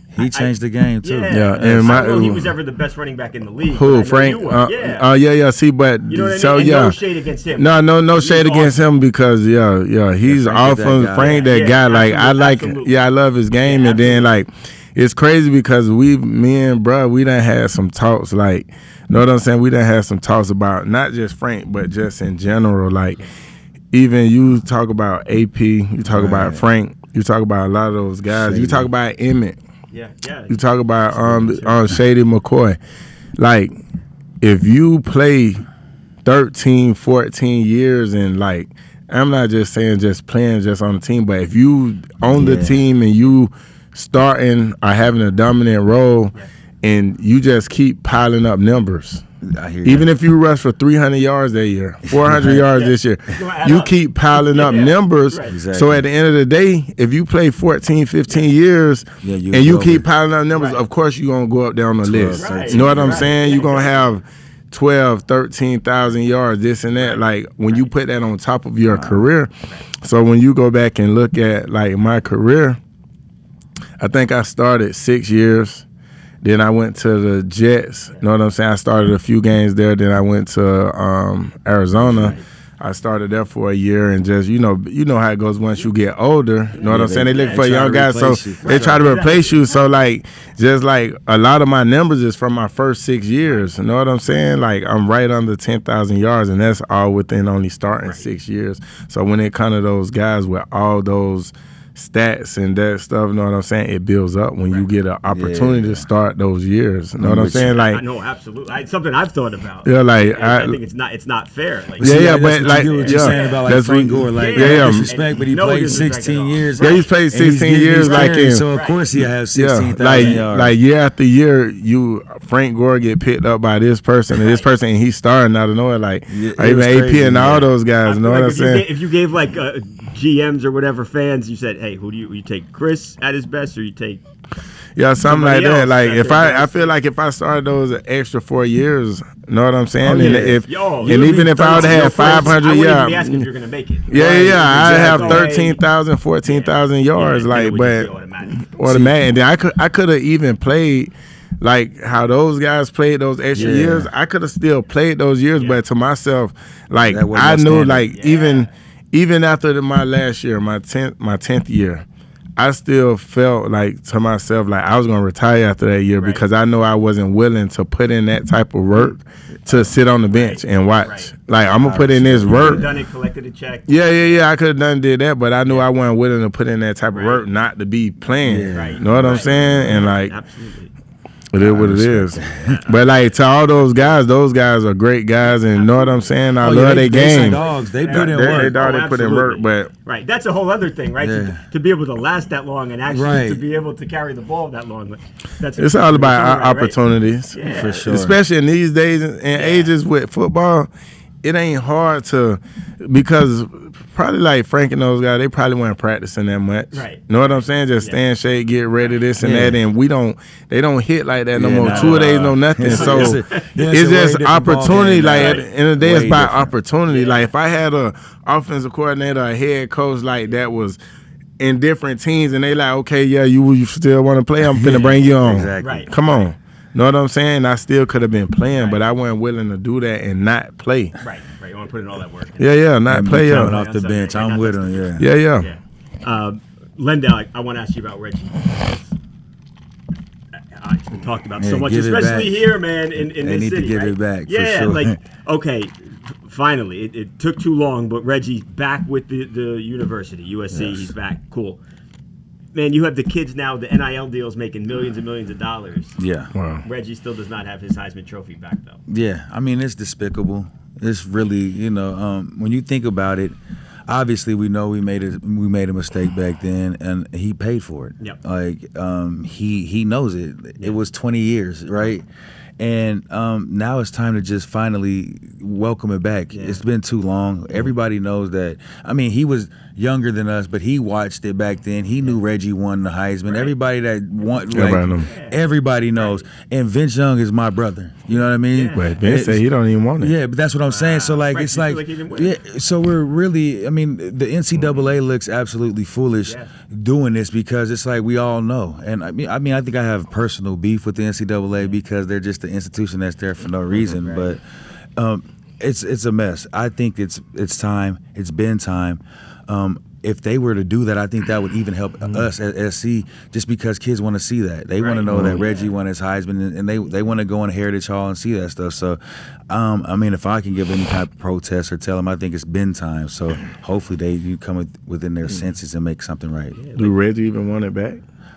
He changed the game too. Yeah, Yeah, and and I my- don't know he was ever the best running back in the league. Who Frank? You. Uh, yeah. uh, yeah, yeah. See, but you know what I mean? so yeah. no shade against him. No, no, no He's shade against him because yeah, yeah, he's Frank is off that guy. Frank, that Yeah, guy. Like I like, absolutely. yeah, I love his game, Yeah, and then like, it's crazy because we, me and bruh, we done had some talks. Like, know what I'm saying? We done had some talks about not just Frank, but just in general. Like, even you talk about AP, you talk about Frank, you talk about a lot of those guys. You talk about Emmitt. Yeah, yeah. You talk about um um Shady McCoy. Like if you play 13, 14 years and like I'm not just saying just playing just on the team, but if you on the team and you starting or having a dominant role and you just keep piling up numbers. I hear Even you. if you rush for 300 yards that year, 400 yards Yeah. this year, you up. keep piling up Yeah. numbers. Right. So at the end of the day, if you play 14, 15 years Yeah, you and you keep over. piling up numbers, Right. of course you're going to go up down the 12, list. 13. You know what I'm Right. saying? You're going to have 12, 13,000 yards, this and that. Like when you put that on top of your career. So when you go back and look at like my career, I think I started six years. Then I went to the Jets. You know what I'm saying? I started a few games there. Then I went to um, Arizona. I started there for a year and just you know you know how it goes once you get older. You know what Yeah, I'm saying? They look for young guys, so you. they try to replace you. So like just like a lot of my numbers is from my first six years. You know what I'm saying? Like I'm right under ten thousand yards, and that's all within only starting six years. So when it comes to those guys with all those stats and that stuff, you know what I'm saying? It builds up when you get an opportunity Yeah. to start those years. You know what I'm Which- saying? I Like know absolutely. I, it's something I've thought about. Yeah, like, I, I- think it's not. It's not fair. Like, Yeah, yeah, but, like, you, what you're yeah, saying about like that's Frank Gore, like yeah, no yeah. disrespect, but he No played 16 all. years. Yeah, he's played and he's 16 years, these like in- so of Right. course he has Yeah, like yards. like year after year, you Frank Gore get picked up by this person and this person, and he's starting out of nowhere, like Yeah, even was AP crazy, and all yeah. those guys. You know what I'm saying? if you gave like GMs or whatever fans, you said, "Hey, who do you you take? Chris at his best, or you take?" Yeah, something like that. Like if their I, I feel like if I started those extra four years, you know what I'm saying? Oh, and if Yo, and even if I would have had 500 I wouldn't yeah, asking if you're gonna make it. yeah, yeah, yeah, I have Exactly. 13,000, 14,000 yards, Yeah, like, but just be automatic. automatic. And then I could I could have even played like how those guys played those extra Yeah. years. I could have still played those years, Yeah. but to myself, like I knew, standard. like Yeah. even even after the, my last year, my tenth my tenth year. I still felt like to myself like I was gonna retire after that year Right. because I know I wasn't willing to put in that type of work to sit on the bench and watch. Right. Like I'm gonna put in this work. done it, collected a check. Yeah, yeah, yeah. I could have done did that, but I knew I wasn't willing to put in that type of work not to be playing. Yeah. Right. Know what I'm saying? And like Absolutely. It is what it is. But like to all those guys, those guys are great guys, and know what I'm saying. I Oh, love they- their game. dogs. They Yeah, put in They, work. they, dog, Oh, they put in work, but Right. That's a whole other thing, right? To, Yeah. to be able to last that long and actually Right. to be able to carry the ball that long. That's it's all about right, right? opportunities. Yeah. For sure. Especially in these days and ages with football, it ain't hard to because probably like Frank and those guys, they probably weren't practicing that much. Right. Know what I'm saying? Just Yeah. stand shake, get ready, this and Yeah. that, and we don't. They don't hit like that no Yeah, more. nah, Two a days, nah. no nothing. So it's it's, a- yeah, it's just opportunity. game, like right. at the end of the day, Way it's about different. opportunity. Yeah. Like if I had a offensive coordinator, a head coach like that was. In different teams, and they like, okay, yeah, you you still want to play? I'm finna bring you on. Exactly. Right. Come on. Know what I'm saying? I still could have been playing, Right. but I wasn't willing to do that and not play. Right. Right. You want to put in all that work. Yeah, yeah, not And play. coming Yeah, off the bench. I'm with him. Yeah. yeah, yeah. Yeah. Um, LenDale, I, I want to ask you about Reggie. Uh, It's been talked about so much, especially here, man. In, in They this need to city, give right? it back, for Yeah, sure. like okay, finally, it, it took too long, but Reggie's back with the, the university, USC. Yes. He's back. Cool. Man, you have the kids now. The NIL deals making millions and millions of dollars. Yeah. Wow. Reggie still does not have his Heisman Trophy back though. Yeah, I mean it's despicable. It's really, you know, um, when you think about it, obviously we know we made it we made a mistake back then and he paid for it. Yep. Like um, he he knows it. It was 20 years, right? And um, now it's time to just finally welcome it back. Yeah. It's been too long. Everybody knows that. I mean, he was younger than us, but he watched it back then. He knew Reggie won the Heisman. Right. Everybody that want like, Everybody know. everybody knows. And Vince Young is my brother. You know what I mean? Yeah. But Vince said he don't even want it. Yeah, but that's what I'm saying. So like, Right, it's like, like he didn't win. yeah. So we're really, I mean, the NCAA mm-hmm. looks absolutely foolish Yeah. doing this because it's like we all know, and I mean, I mean, I think I have personal beef with the NCAA mm-hmm. because they're just the institution that's there for no mm-hmm. reason. Right. But um, it's it's a mess. I think it's it's time. It's been time. Um, if they were to do that, I think that would even help us at SC, just because kids want to see that. They want to Right. know that Reggie won his Heisman, and- and they they want to go in Heritage Hall and see that stuff. So, um, I mean, if I can give any type of protest or tell them, I think it's been time. So, hopefully, they you come with, within their senses and make something right. Do Reggie even want it back?